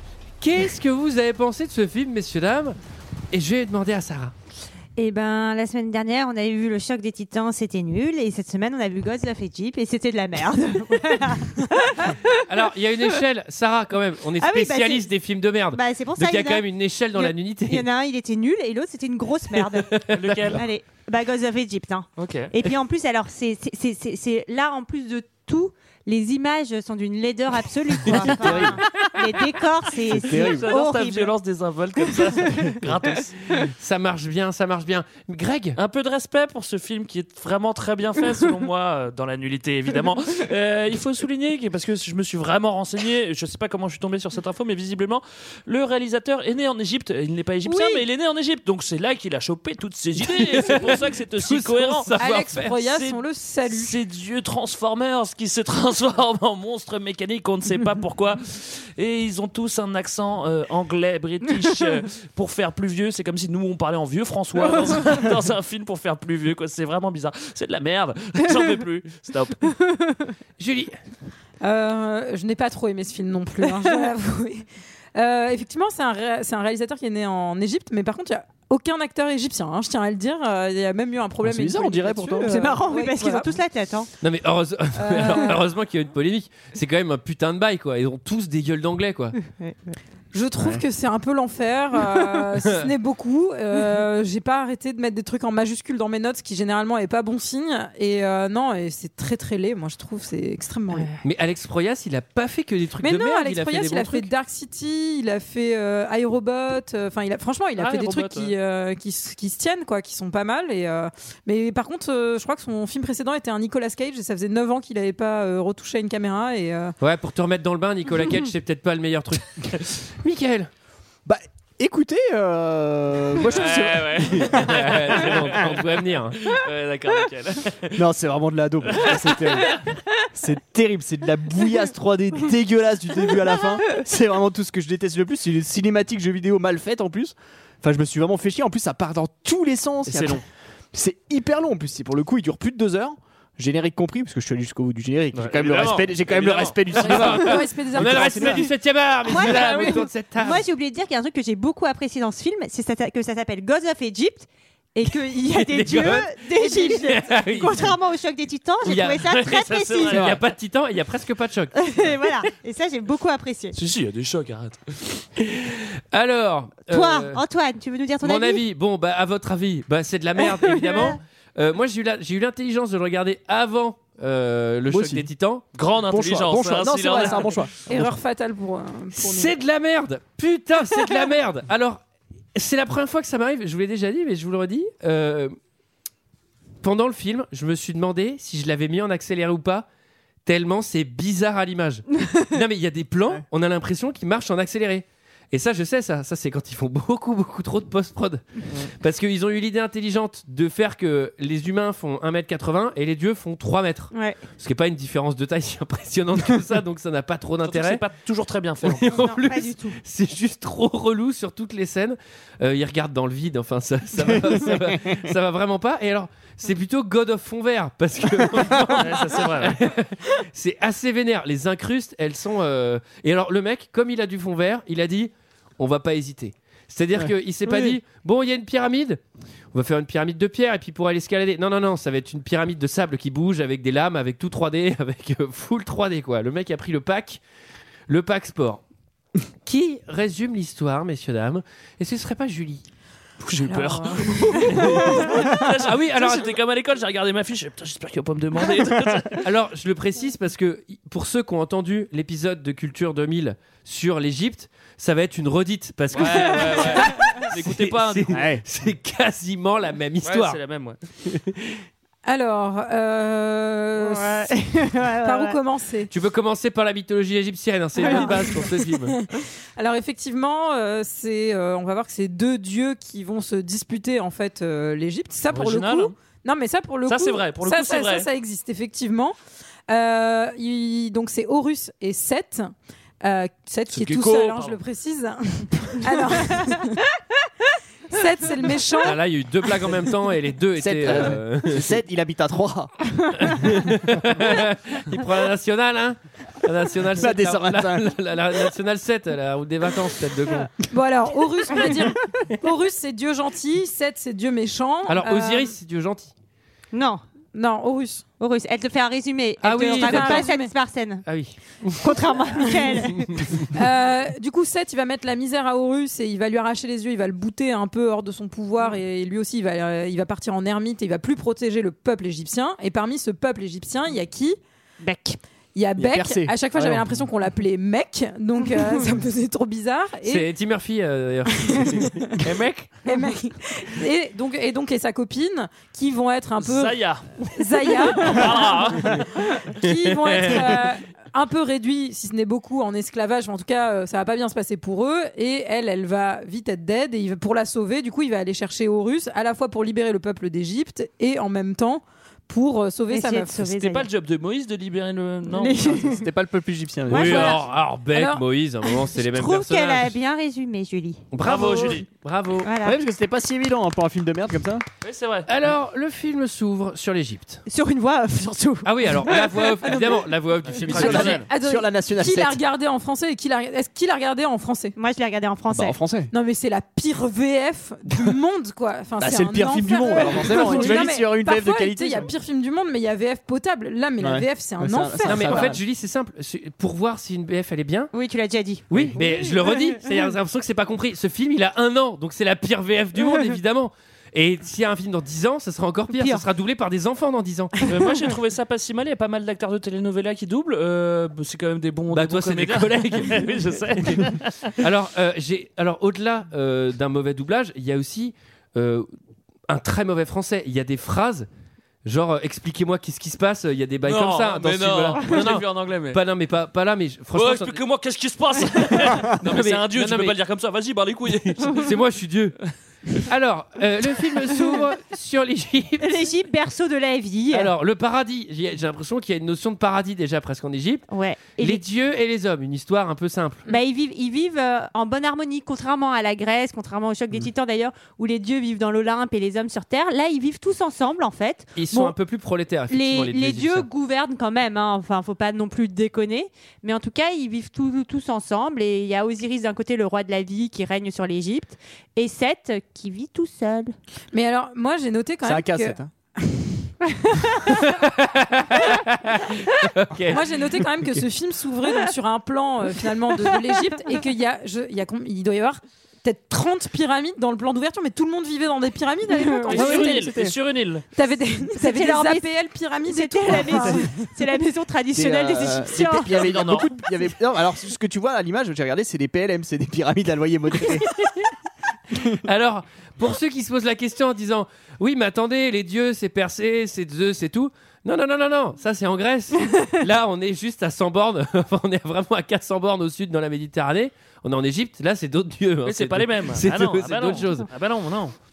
qu'est-ce que vous avez pensé de ce film, messieurs, dames Et je vais demander à Sarah. Eh ben, la semaine dernière, on avait vu Le Choc des Titans, c'était nul. Et cette semaine, on a vu Gods of Egypt et c'était de la merde. Alors, il y a une échelle, Sarah, quand même, on est Ah oui, bah, spécialiste des films de merde. bah, c'est pour Donc ça il y a en quand même une échelle dans il y la a- Il y nudité. en a un, il était nul et l'autre, c'était une grosse merde. Lequel Allez, bah, Gods of Egypt. Hein. Ok. Et puis en plus, alors, c'est c'est- c'est- c'est- c'est- là, en plus de tout, les images sont d'une laideur absolue. quoi. Enfin, les décors, c'est c'est J'adore ta horrible. violence désinvolte comme ça, gratos. Ça marche bien, ça marche bien. Greg Un peu de respect pour ce film qui est vraiment très bien fait, selon moi, euh, dans la nullité évidemment. Euh, il faut souligner, que- parce que je me suis vraiment renseigné, je sais pas comment je suis tombé sur cette info, mais visiblement, le réalisateur est né en Égypte. Il n'est pas égyptien, Oui. mais il est né en Égypte. Donc c'est là qu'il a chopé toutes ses idées, et c'est pour ça que c'est aussi son cohérent. savoir-faire. Alex Proyas, on le salue. C'est Dieu Transformers qui se transforme en monstre mécanique, on ne sait pas pourquoi. Et ils ont tous un accent euh, anglais, british, euh, pour faire plus vieux. C'est comme si nous, on parlait en vieux François dans un, dans un film pour faire plus vieux. quoi. C'est vraiment bizarre. C'est de la merde. J'en peux plus. Stop. Julie Euh, je n'ai pas trop aimé ce film non plus, hein, je dois l'avouer. Euh, effectivement, c'est un, ré- c'est un réalisateur qui est né en Égypte, mais par contre, il n'y a aucun acteur égyptien, hein, je tiens à le dire. Euh, Il y a même eu un problème. C'est bizarre, on dirait pourtant. euh, C'est marrant, oui, parce qu'ils ont tous la tête. Hein. Non mais heureuse- Alors, Euh. heureusement qu'il y a une polémique. C'est quand même un putain de bail, quoi. Ils ont tous des gueules d'anglais, quoi. Je trouve que c'est un peu l'enfer, euh, si ce n'est beaucoup. Euh, J'ai pas arrêté de mettre des trucs en majuscules dans mes notes, ce qui généralement est pas bon signe. Et euh, non, et c'est très très laid, moi je trouve, c'est extrêmement laid. Mais Alex Proyas, il a pas fait que des trucs Mais de non, merde. Alex il a Proyas, fait des il bons a fait trucs. Dark City, il a fait euh, iRobot. euh, Enfin, il a franchement, il a Ah, fait des iRobot, trucs qui, euh, qui, s- qui se tiennent, quoi, qui sont pas mal. Et euh, mais par contre, euh, je crois que son film précédent était un Nicolas Cage et ça faisait 9 ans qu'il n'avait pas euh, retouché à une caméra. Et euh, Ouais, pour te remettre dans le bain, Nicolas Cage, c'est peut-être pas le meilleur truc. Michael Écoutez, euh, moi je trouve que c'est- ouais. Ouais, c'est bon, on doit venir. Ouais, D'accord, nickel. Non, c'est vraiment de la daube. Ah, C'est terrible. C'est terrible, c'est de la bouillasse 3D dégueulasse du début à la fin. C'est vraiment tout ce que je déteste le plus. C'est une cinématique jeu vidéo mal faite en plus. Enfin, je me suis vraiment fait chier. En plus, ça part dans tous les sens. Et Il y a- C'est long. C'est hyper long en plus. C'est- Pour le coup, il dure plus de deux heures. Générique compris, parce que je suis allé jusqu'au bout du générique. Ouais, j'ai quand même, le évidemment. respect, j'ai quand même le Évidemment. respect du cinéma. le respect des On a le artistes. respect du 7 art, messieurs bah Moi, dames, oui. autour de cette table. Moi, j'ai oublié de dire qu'il y a un truc que j'ai beaucoup apprécié dans ce film, c'est ça- que ça s'appelle Gods of Egypt et qu'il y a des Des dieux, gottes. des gilets. Ah oui. Contrairement au choc des titans, Il j'ai y a- trouvé ça très c'est vrai, précis. Il n'y a pas de titan et il n'y a presque pas de choc. Et voilà. Et ça, j'ai beaucoup apprécié. Si, si, il y a des chocs, arrête. Alors. Toi, euh, Antoine, tu veux nous dire ton Mon avis, bon, bah, à votre avis, bah, c'est de la merde, évidemment. Euh, moi, j'ai eu la- j'ai eu l'intelligence de le regarder avant euh, le Moi choc aussi. des titans. Grande Bon choix, intelligence. bon choix. hein, Non, s'il c'est en vrai, a. c'est un bon choix. Erreur fatale pour, euh, pour nous. C'est de la merde Putain, c'est de la merde Alors, c'est la première fois que ça m'arrive, je vous l'ai déjà dit, mais je vous le redis. Euh, pendant le film, je me suis demandé si je l'avais mis en accéléré ou pas, tellement c'est bizarre à l'image. non mais il y a des plans, on a l'impression qu'ils marchent en accéléré. Et ça, je sais, ça, ça c'est quand ils font beaucoup, beaucoup trop de post-prod. Parce qu'ils ont eu l'idée intelligente de faire que les humains font 1m80 et les dieux font 3 mètres. Ouais. Ce qui n'est pas une différence de taille si impressionnante que ça, donc ça n'a pas trop Surtout que d'intérêt. C'est pas toujours très bien fait. hein. Et en Non, plus, pas du tout. c'est juste trop relou sur toutes les scènes. Euh, il regarde dans le vide, enfin ça, ça, va, ça va- ça va vraiment pas. Et alors, c'est plutôt God of Fond Vert parce que Ouais, ça, c'est vrai. ouais. c'est assez vénère. Les incrustes, elles sont. euh, Et alors, le mec, comme il a du fond vert, il a dit on va pas hésiter. C'est-à-dire qu'il s'est pas Oui. dit bon, il y a une pyramide, on va faire une pyramide de pierre et puis pour aller escalader. Non, non, non, ça va être une pyramide de sable qui bouge avec des lames, avec tout 3D, avec euh, full 3D quoi. Le mec a pris le pack, le pack sport. qui résume l'histoire, messieurs, dames Et ce serait pas Julie J'ai eu peur. Ah oui, alors Alors, j'étais comme à l'école, j'ai regardé ma fiche, j'ai dit, putain, j'espère qu'il va pas me demander. Alors, je le précise parce que pour ceux qui ont entendu l'épisode de Culture 2000 sur l'Égypte, ça va être une redite parce que N'écoutez pas. hein, c'est- du coup. Ouais, c'est quasiment la même histoire. c'est la même, ouais. Alors, euh, c'est- par où commencer Tu peux commencer par la mythologie égyptienne, hein, c'est une bonne base pour ce film. Alors effectivement, euh, c'est, euh, on va voir que c'est deux dieux qui vont se disputer en fait euh, l'Égypte. Ça pour Original, le hein. coup. Non, mais ça pour le Ça, coup. c'est vrai, pour le ça, coup, c'est ça, vrai. Ça, ça existe effectivement. Euh, il- donc c'est Horus et Seth. Euh, Seth qui est Gecko, tout seul, hein, pardon. je le précise. Alors, Seth c'est le méchant. Ah, là, il y a eu deux blagues en même temps et les deux Cette, étaient. euh, Le 7, il habite à 3. il prend la nationale, hein La nationale La 7. des la, 125. la- la- la nationale 7, la route des vacances, tête de con. Bon alors, Horus on va dire. Horus c'est dieu gentil, Seth c'est dieu méchant. Alors, Euh, Osiris, c'est Dieu gentil. Non, Non, Horus. Horus, elle te fait un résumé. Elle Ah te oui, raconte d'accord. pas scène par scène. Ah oui. Contrairement à Michael. Euh, du coup, Seth, il va mettre la misère à Horus et il va lui arracher les yeux, il va le bouter un peu hors de son pouvoir et lui aussi, il va, euh, il va partir en ermite et il va plus protéger le peuple égyptien. Et parmi ce peuple égyptien, il y a qui Bec. Il y a Beck. Persée. à chaque fois, j'avais Alors. l'impression qu'on l'appelait Mec, donc euh, ça me faisait trop bizarre. Et, C'est Eddie Murphy, euh, d'ailleurs. Eh, mec et, Mec- et donc, et donc, et sa copine, qui vont être un peu Zaya. Zaya, Ah, hein. qui vont être euh, un peu réduits, si ce n'est beaucoup, en esclavage. En tout cas, euh, ça va pas bien se passer pour eux. Et elle, elle va vite être dead. Et il va- pour la sauver, du coup, il va aller chercher Horus, à la fois pour libérer le peuple d'Égypte et en même temps pour euh, sauver sa Essayer de meuf. sauver C'était Zaya. pas le job de Moïse de libérer le. Non. Les- C'était pas le peuple égyptien. Ouais, Oui, voilà. alors, alors Beck, Alors, Moïse, à un moment, c'est les Je mêmes trouve qu'elle a personnages. bien résumé, Julie. Bravo, Julie. Bravo. Voilà. Ouais, parce que c'était pas si évident hein, pour un film de merde comme ça. Oui, c'est vrai. Alors, le film s'ouvre sur l'Égypte. Sur une voix off, surtout. Ah oui, alors, la voix off, évidemment, la voix off du film Sur la, traditionnel. Attendez, sur la nationale Qui 7. l'a regardé en français et qui l'a est-ce qu'il l'a regardé en français Moi, je l'ai regardé en Bah, français. en français. Non mais c'est la pire VF du monde quoi. Enfin, Bah, c'est le un pire film du enfer. monde, alors forcément, Non, tu imagines mais s'il y aurait une VF de parfois, qualité, tu sais, Il y a ça. pire film du monde mais il y a VF potable. Là mais la Ouais. VF c'est un Ouais, ça- enfer. ça- Non, mais en va. fait, Julie, c'est simple. C'est- Pour voir si une BF elle est bien. Oui, tu l'as déjà dit. Oui, mais je le redis. C'est-à-dire, j'ai l'impression que c'est pas compris. Ce film, il a un an, donc c'est la pire VF du monde, évidemment. Et s'il y a un film dans 10 ans, ça sera encore pire. Pire. Ça sera doublé par des enfants dans 10 ans. Euh, moi j'ai trouvé ça pas si mal, il y a pas mal d'acteurs de telenovela qui doublent, euh, bah, c'est quand même des bons. Bah, des bons toi, c'est des comédiens. Eh collègues. oui, je sais. Alors, euh, j'ai, alors au-delà euh, d'un mauvais doublage, il y a aussi euh, un très mauvais français. Il y a des phrases, genre euh, expliquez-moi qu'est-ce qui se passe. euh, Il y a des bails Non, Bah, comme ça dans mais ce non. film-là. Moi, je Non, l'ai non, vu en anglais, mais. Pas non, mais pas, pas là, mais je- Ouais, franchement, expliquez-moi qu'est-ce qui se passe Non, mais- mais c'est un dieu, non, tu non, peux mais- pas le dire comme ça, vas-y, barre les couilles ça- c'est moi, je suis Dieu. Alors, euh, le film s'ouvre sur l'Égypte. L'Égypte, berceau de la vie. Alors, le paradis, j'ai j'ai l'impression qu'il y a une notion de paradis déjà presque en Égypte. Ouais. Et les dieux et les hommes, une histoire un peu simple. Bah, ils vivent, ils vivent euh, en bonne harmonie, contrairement à la Grèce, contrairement au choc Mm. des titans d'ailleurs, où les dieux vivent dans l'Olympe et les hommes sur Terre. Là, ils vivent tous ensemble en fait. Ils sont Bon, un peu plus prolétaires, effectivement, Les, les, les dieux égyptiens. gouvernent quand même, hein. enfin, faut pas non plus déconner. Mais en tout cas, ils vivent tous, tous ensemble. Et il y a Osiris d'un côté, le roi de la vie, qui règne sur l'Égypte, et Seth, qui vit tout seul. Mais alors, moi, j'ai noté quand C'est même. à cassette. que- hein. Moi, j'ai noté quand même que ce film s'ouvrait donc sur un plan euh, finalement de, de l'Égypte et qu'il y a, je- il y a com- il doit y avoir peut-être 30 pyramides dans le plan d'ouverture, mais tout le monde vivait dans des pyramides à l'époque. en Et fait. sur, une C'était- île, et sur une île. T'avais des, t'avais C'était des leur maison. APL pyramides et tout. C'était la enfin. maison. C'est la maison traditionnelle C'était, des euh, Égyptiens. c'était- Il y avait, il y a Ah, Non, non. beaucoup de- il y avait- non, alors ce que tu vois à l'image, j'ai regardé, c'est des PLM, c'est des pyramides à loyer modéré. Alors, pour ceux qui se posent la question en disant Oui, mais attendez, les dieux, c'est Persée, c'est Zeus, c'est tout. Non, non, non, non, non, ça c'est en Grèce. Là, on est juste à 100 bornes. Enfin, on est vraiment à 400 bornes au sud dans la Méditerranée. On est en Égypte. Là, c'est d'autres dieux. hein. Mais c'est pas les mêmes. C'est Ah de- non, ah c'est bah non. d'autres choses. Ah bah non, non.